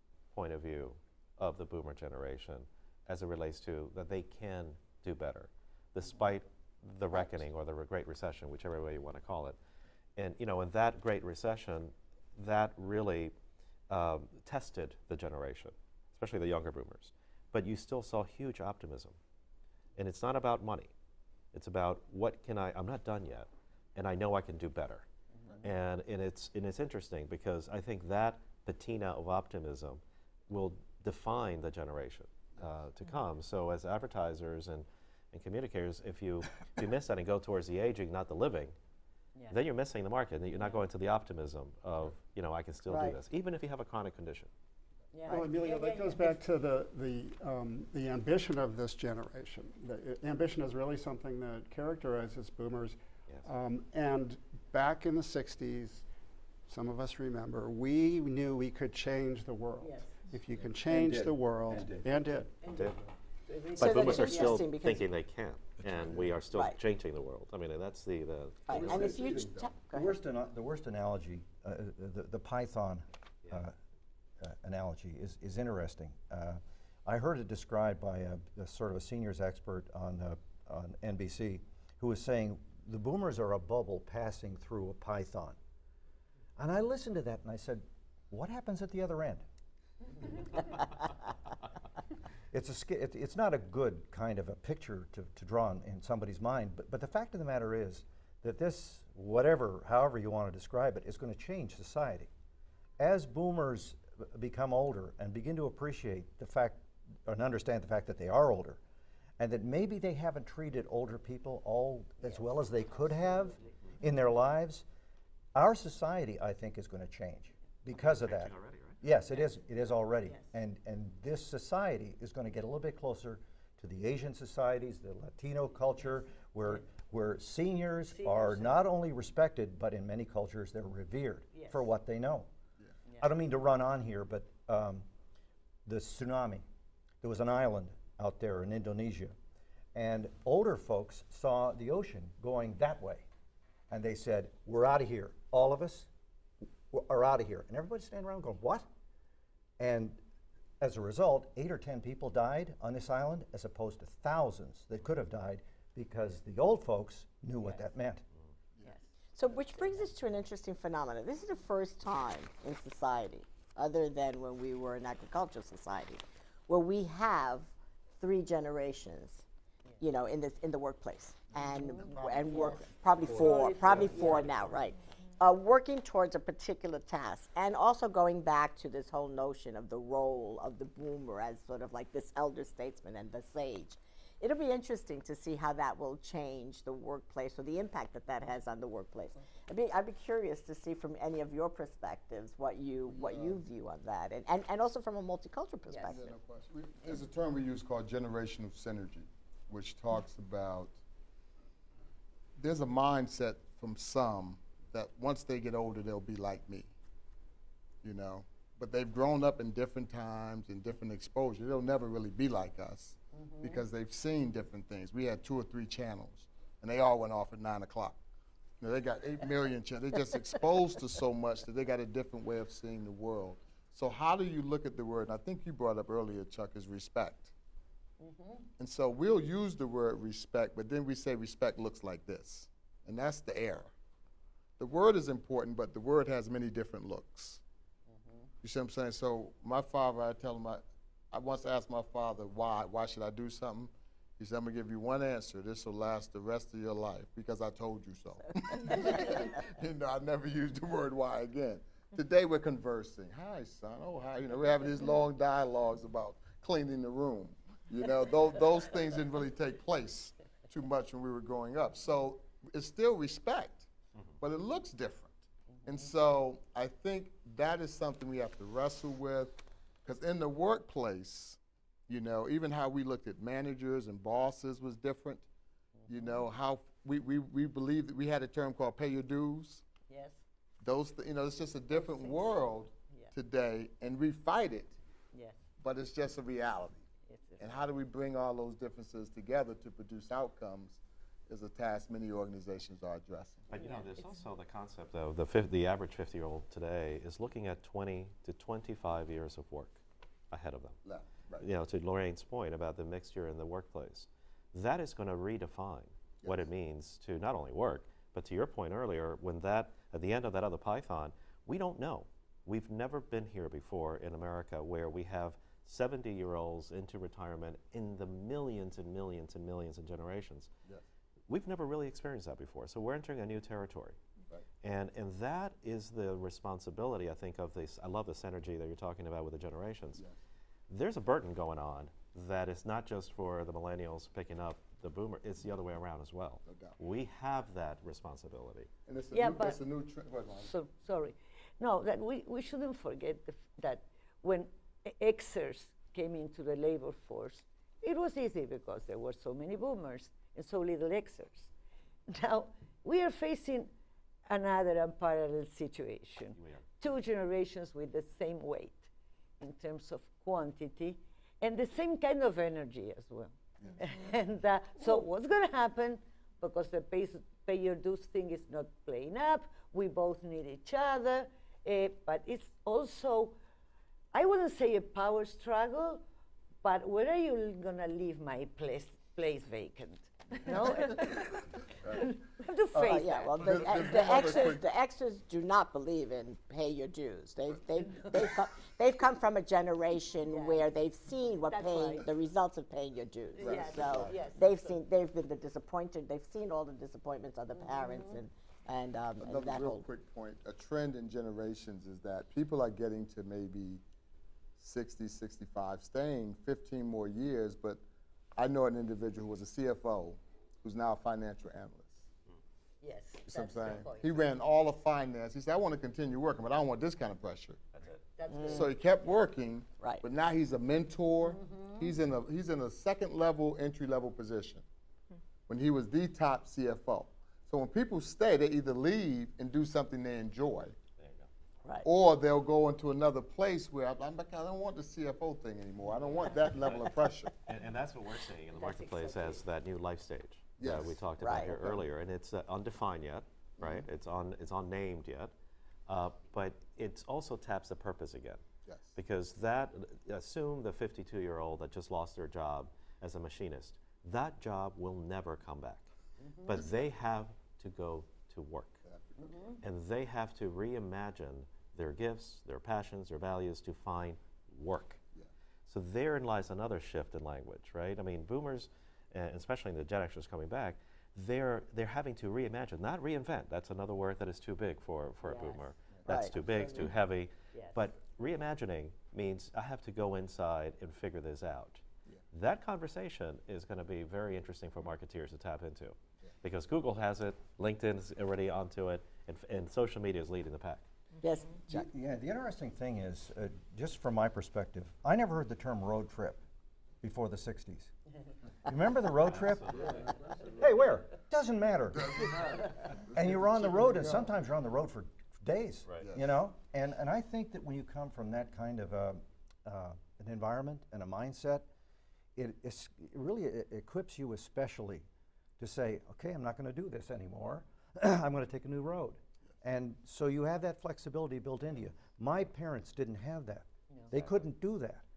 point of view of the boomer generation as it relates to that they can do better despite the reckoning or the re- great recession, whichever way you want to call it. And you know, in that great recession, that really um, tested the generation, especially the younger boomers. But you still saw huge optimism. And it's not about money. It's about what can I, I'm not done yet, and I know I can do better. And, and, it's, and it's interesting because I think that patina of optimism will define the generation uh, to come. So, as advertisers and, and communicators, if you, if you miss that and go towards the aging, not the living, Yeah. then you're missing the market. and You're not going to the optimism of, you know, I can still Right. do this, even if you have a chronic condition. Yeah. Well, Emilio, Yeah, that yeah, goes yeah. back to the, the, um, the ambition of this generation. The, i- ambition is really something that characterizes boomers. Yes. Um, and back in the 60s, some of us remember, we knew we could change the world. Yes. If you can change the world, And did. and did. Did. So But boomers are still thinking they can, and we are still Right. changing the world. I mean, and that's the, the Right, and if you, The worst, ana- the worst analogy, uh, uh, the, the Python uh, uh, analogy is, is interesting. Uh, I heard it described by a, a sort of a seniors expert on, uh, on NBC who was saying the boomers are a bubble passing through a python. And I listened to that and I said, what happens at the other end? it's, a, it, it's not a good kind of a picture to, to draw in, in somebody's mind, but, but the fact of the matter is that this, whatever, however you want to describe it, is going to change society. As boomers become older and begin to appreciate the fact and understand the fact that they are older, and that maybe they haven't treated older people all as well as they could have in their lives, our society, I think, is going to change because of that. already, right? Yes, it is. It is already, and and this society is going to get a little bit closer to the Asian societies, the Latino culture, where where seniors are not only respected, but in many cultures they're revered for what they know. I don't mean to run on here, but um, the tsunami. There was an island out there in Indonesia, and older folks saw the ocean going that way, and they said, "We're out of here, all of us are out of here." And everybody standing around going, "What?" And as a result, eight or ten people died on this island, as opposed to thousands that could have died because the old folks knew what that meant. Mm-hmm. So, which brings us to an interesting phenomenon. This is the first time in society, other than when we were an agricultural society, where we have three generations, you know, in this in the workplace, and and work probably four, probably four now, right? Uh, working towards a particular task, and also going back to this whole notion of the role of the boomer as sort of like this elder statesman and the sage. It'll be interesting to see how that will change the workplace or the impact that that has on the workplace. I'd be, I'd be curious to see from any of your perspectives what you what you view on that, and, and, and also from a multicultural perspective. Yeah, no question. We- There's a term we use called generational synergy, which talks about there's a mindset from some that once they get older, they'll be like me, you know. But they've grown up in different times and different exposure. They'll never really be like us Mm-hmm. because they've seen different things. We had two or three channels, and they all went off at nine o'clock. You know, they got eight million channels. They're just exposed to so much that they got a different way of seeing the world. So how do you look at the word? And I think you brought up earlier, Chuck, is respect. Mm-hmm. And so we'll use the word respect, but then we say respect looks like this. And that's the error. The word is important, but the word has many different looks. Mm-hmm. You see what I'm saying? So my father, I tell him, I, I once asked my father, why? Why should I do something? He said, I'm gonna give you one answer. This will last the rest of your life because I told you so. you know, I never used the word why again. Today we're conversing. Hi, son. Oh, hi. You know, we're having these long dialogues about cleaning the room. You know, those, those things didn't really take place too much when we were growing up. So it's still respect, mm-hmm. but it looks different. And so I think that is something we have to wrestle with, because in the workplace, you know, even how we looked at managers and bosses was different. You know, how we, we, we believe that we had a term called pay your dues. Yes. Those, th- you know, it's just a different world Yeah. today, and we fight it, Yes. but it's just a reality. Yes. And how do we bring all those differences together to produce outcomes is a task many organizations are addressing. But you know, there's also the concept of the, fif- the average 50 year old today is looking at 20 to 25 years of work ahead of them. Left, right. You know, to Lorraine's point about the mixture in the workplace, that is going to redefine what it means to not only work, but to your point earlier, when that, at the end of that other Python, we don't know. We've never been here before in America where we have 70 year olds into retirement in the millions and millions and millions of generations. Yes. We've never really experienced that before. So we're entering a new territory. Right. And, and that is the responsibility, I think, of this. I love this energy that you're talking about with the generations. Yes. There's a burden going on that is not just for the millennials picking up the boomer, it's the other way around as well. No doubt. We have that responsibility. And it's a Yeah, new, but- it's a new trend. So, sorry. No, that we, we shouldn't forget the f- that when Xers came into the labor force, it was easy because there were so many boomers and so little Xers. Now, we are facing another unparalleled situation. Two generations with the same weight in terms of quantity and the same kind of energy as well. and uh, so, what's going to happen? Because the pay, pay your dues thing is not playing up, we both need each other, eh, but it's also, I wouldn't say a power struggle, but where are you going to leave my place, place vacant? No, we have to Uh, face yeah, that. well, the, There's- uh, there's the one other extras, quick- the extras do not believe in pay your dues. They've, they've, they've, come, they've come from a generation Yeah. where they've seen what That's paying, right. the results of paying your dues. Right. Yes, So yes, they've that's seen, they've been the disappointed, they've seen all the disappointments of the parents and, and, um, and Another that real whole. quick point, a trend in generations is that people are getting to maybe 60, 65, staying 15 more years, but I know an individual who was a CFO who's now a financial analyst. yes, You see that's what I'm saying? point. He ran all of finance. He said, I want to continue working, but I don't want this kind of pressure. That's the So he kept working, Right. but now he's a mentor. Mm -hmm. He's in a he's in a second level entry level position. When he was the top CFO. So when people stay, they either leave and do something they enjoy, There you go. Right. or they'll go into another place where I'm like, I don't want the CFO thing anymore. I don't want that level of pressure. And, and that's what we're seeing in the That's marketplace exactly as that new life stage that we Yes. talked about Right. here earlier. And it's uh, undefined yet, right? It's, on, it's unnamed yet. Uh, but it also taps the purpose again. Yes. Because that, assume the 52 year old that just lost their job as a machinist, that job will never come back. But they have to go to work. Mm-hmm. And they have to reimagine their gifts, their passions, their values to find work. So therein lies another shift in language, right? I mean, boomers, and especially the Gen Xers coming back, they're, they're having to reimagine, not reinvent. That's another word that is too big for, for a boomer. That's Right. too big, it's too heavy. Yes. But reimagining means I have to go inside and figure this out. That conversation is going to be very interesting for marketeers to tap into. Because Google has it, LinkedIn's already onto it, and, and social media is leading the pack. Yes, Y- Chuck. Yeah, the interesting thing is, uh, just from my perspective, I never heard the term road trip before the 60s. Remember the road trip? Hey, where? Doesn't matter. and you're on the road, and sometimes you're on the road for days. Right. You know, and and I think that when you come from that kind of a, uh, an environment and a mindset, it, is, it really equips you especially to say, okay, I'm not going to do this anymore. I'm going to take a new road. And so you have that flexibility built into you. My parents didn't have that. They couldn't do that.